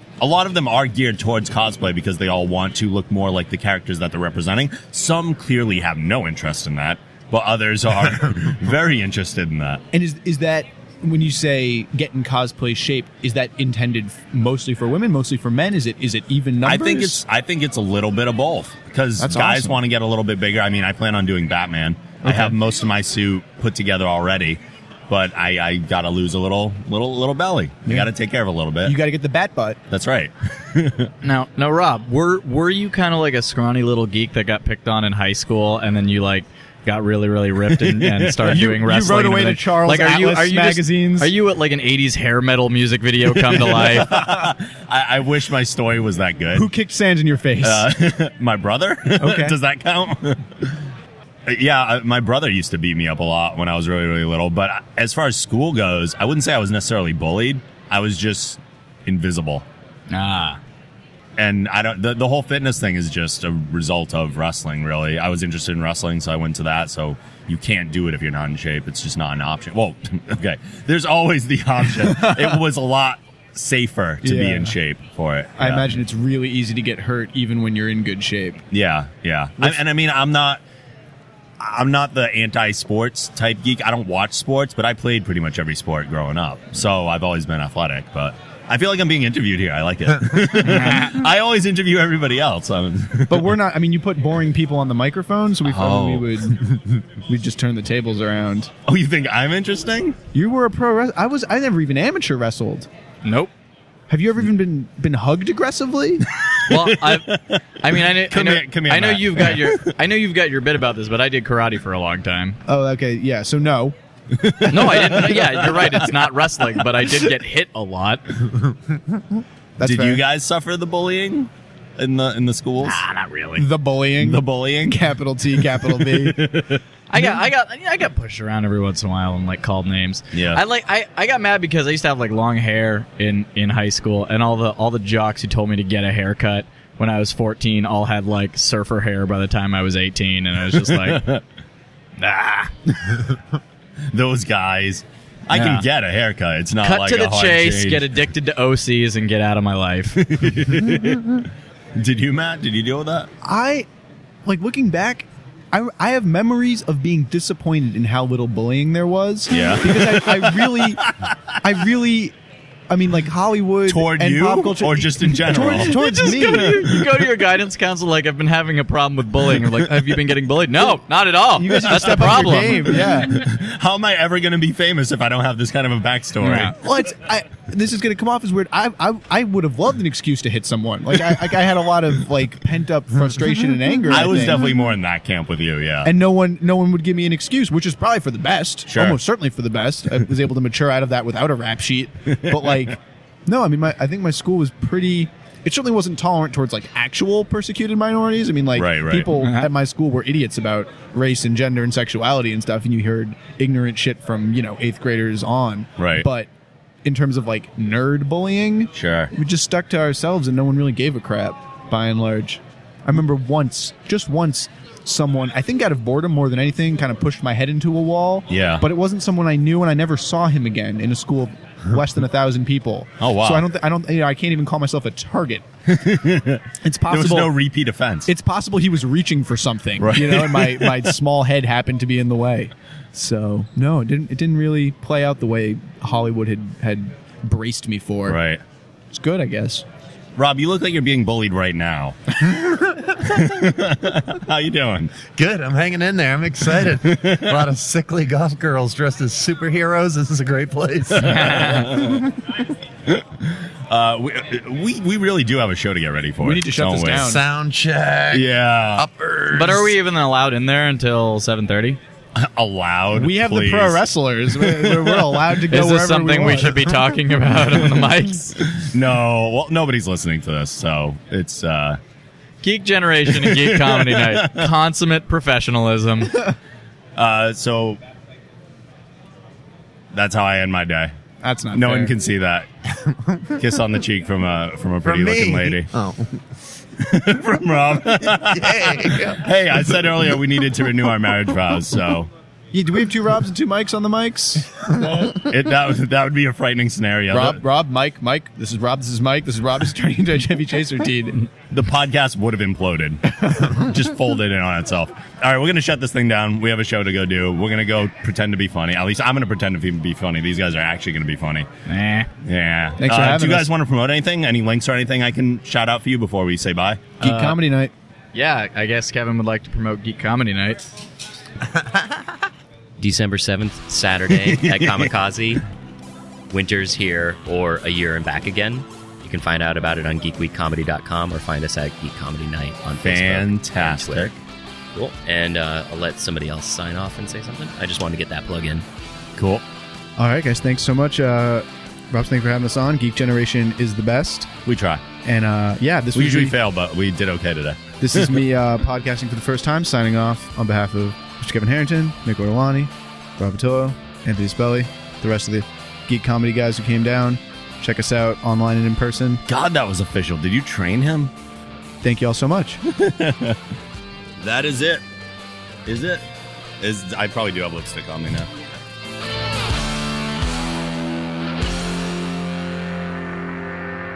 A lot of them are geared towards cosplay because they all want to look more like the characters that they're representing. Some clearly have no interest in that, but others are very interested in that. And is is that when you say get in cosplay shape? Is that intended f- mostly for women, mostly for men? Is it is it even numbers? I think it's I think it's a little bit of both because That's guys awesome. want to get a little bit bigger. I mean, I plan on doing Batman. I Okay. have most of my suit put together already, but I, I got to lose a little little little belly. You Yeah. got to take care of a little bit. you got to get the bat butt. That's right. Now, now, Rob, were were you kind of like a scrawny little geek that got picked on in high school, and then you like got really, really ripped and, and started You- doing you wrestling? rode and away to everything? Charles like, are you, Atlas are you just- magazines? are you at like an '80s hair metal music video come to life? I, I wish my story was that good. Who kicked sand in your face? Uh, my brother. Okay. Does that count? yeah, I- my brother used to beat me up a lot when I was really, really little. But I- as far as school goes, I wouldn't say I was necessarily bullied. I was just invisible. Ah. And I don't. The, the whole fitness thing is just a result of wrestling. Really, I was interested in wrestling, so I went to that. So you can't do it if you're not in shape. It's just not an option. Well, okay. There's always the option. it was a lot safer to be Yeah. in shape for it. I Yeah. imagine it's really easy to get hurt even when you're in good shape. Yeah, yeah. I, and I mean, I'm not, I'm not the anti-sports type geek. I don't watch sports, but I played pretty much every sport growing up, so I've always been athletic. But I feel like I'm being interviewed here. I like it. I always interview everybody else. I'm- But we're not. I mean, you put boring people on the microphone, so we thought we Oh. would we would just turn the tables around. oh, you think I'm interesting? You were a pro wrestler. I was. I never even amateur wrestled. Nope. Have you ever even been been hugged aggressively? well, I, I mean, I, kn- Come I know, here- come here, I know Matt. you've got your, I know you've got your bit about this, but I did karate for a long time. oh, okay. Yeah. So no. No, I didn't. Yeah, you're right. It's not wrestling, but I did get hit a lot. Did fair. you guys suffer the bullying in the in the schools? Nah, not really. The bullying. The bullying. Capital T, capital B. I got, I got, I got pushed around every once in a while and like called names. Yeah. I like, I, I got mad because I used to have like long hair in in high school, and all the all the jocks who told me to get a haircut when I was 14 all had like surfer hair by the time I was 18, and I was just like, nah. Those guys. I Yeah. can get a haircut. It's not Cut like to a the hard chase, change. get addicted to OCs, and get out of my life. Did you, Matt? Did you deal with that? I like looking back. I, I have memories of being disappointed in how little bullying there was. Yeah. because I, I really, I really, I mean, like Hollywood Toward and you pop culture, or just in general? Towards, towards you just me. Go to, your, you go to your guidance counselor, like, I've been having a problem with bullying. Or like, have you been getting bullied? No, not at all. You guys need to That's the step up your problem. game, yeah. How am I ever going to be famous if I don't have this kind of a backstory? Well, it's I, this is going to come off as weird. I I, I would have loved an excuse to hit someone. Like I, like I had a lot of like pent up frustration and anger. I, was think. definitely more in that camp with you, yeah. And no one, no one would give me an excuse, which is probably for the best. Sure. Almost certainly for the best. I was able to mature out of that without a rap sheet. But like, no, I mean, my, I think my school was pretty. It certainly wasn't tolerant towards like actual persecuted minorities. I mean, like Right, right. people Uh-huh. at my school were idiots about race and gender and sexuality and stuff, and you heard ignorant shit from you know eighth graders on. Right. But in terms of like nerd bullying, sure, we just stuck to ourselves, and no one really gave a crap by and large. I remember once, just once, someone I think out of boredom more than anything, kind of pushed my head into a wall. Yeah. But it wasn't someone I knew, and I never saw him again in a school of less than a thousand people. Oh, wow. So I don't, th- I don't, you know, I can't even call myself a target. it's There was possible. no repeat offense. it's possible he was reaching for something, Right. you know, and my, my small head happened to be in the way. So no, it didn't. It didn't really play out the way Hollywood had had braced me for. Right. It's good, I guess. Rob, you look like you're being bullied right now. How you doing? Good. I'm hanging in there. I'm excited. a lot of sickly golf girls dressed as superheroes. This is a great place. Uh, we, we we really do have a show to get ready for. We need to shut don't this we? down. Sound check. Yeah. Uppers. But are we even allowed in there until seven thirty? allowed? We have the pro wrestlers. We're, we're- we're allowed to go Is wherever this something we, want. should be talking about on the mics? no, well, nobody's listening to this, so it's uh, Geek Generation and Geek Comedy Night. Consummate professionalism. uh, so that's how I end my day. That's not. No fair. one can see that kiss on the cheek from a from a pretty looking lady. Oh. from Rob. hey, I said earlier we needed to renew our marriage vows, so Yeah, do we have two Robs and two Mikes on the mics? it, that would- that would be a frightening scenario. Rob, Rob, Mike, Mike. This is Rob. This is Mike. This is Rob. This is turning into a Chevy Chase routine. the podcast would have imploded, just folded in on itself. All right, we're going to shut this thing down. We have a show to go do. We're going to go pretend to be funny. At least I'm going to pretend to be funny. These guys are actually going to be funny. Nah. Yeah. Thanks for Uh, having Do you guys us. want to promote anything? Any links or anything I can shout out for you before we say bye? Geek Comedy Night. Yeah, I guess Kevin would like to promote Geek Comedy Night. December 7th, Saturday at Kamikaze. Winter's here or a year and back again. You can find out about it on geekweekcomedy.com or find us at Geek Comedy Night on Facebook. and Fantastic. Twitter. Cool. And uh, I'll let somebody else sign off and say something. I just wanted to get that plug in. Cool. All right, guys. Thanks so much, uh, Rob. Thanks for having us on. Geek Generation is the best. We try. And uh, yeah, this we was usually me- fail, but we did okay today. This is me uh, podcasting for the first time. Signing off on behalf of Mr. Kevin Harrington, Nick Ortolani, Rob Patillo, Anthony Spelly, the rest of the geek comedy guys who came down. Check us out online and in person. God, that was official. Did you train him? Thank you all so much. That is it. Is it? Is I probably do have lipstick on me now.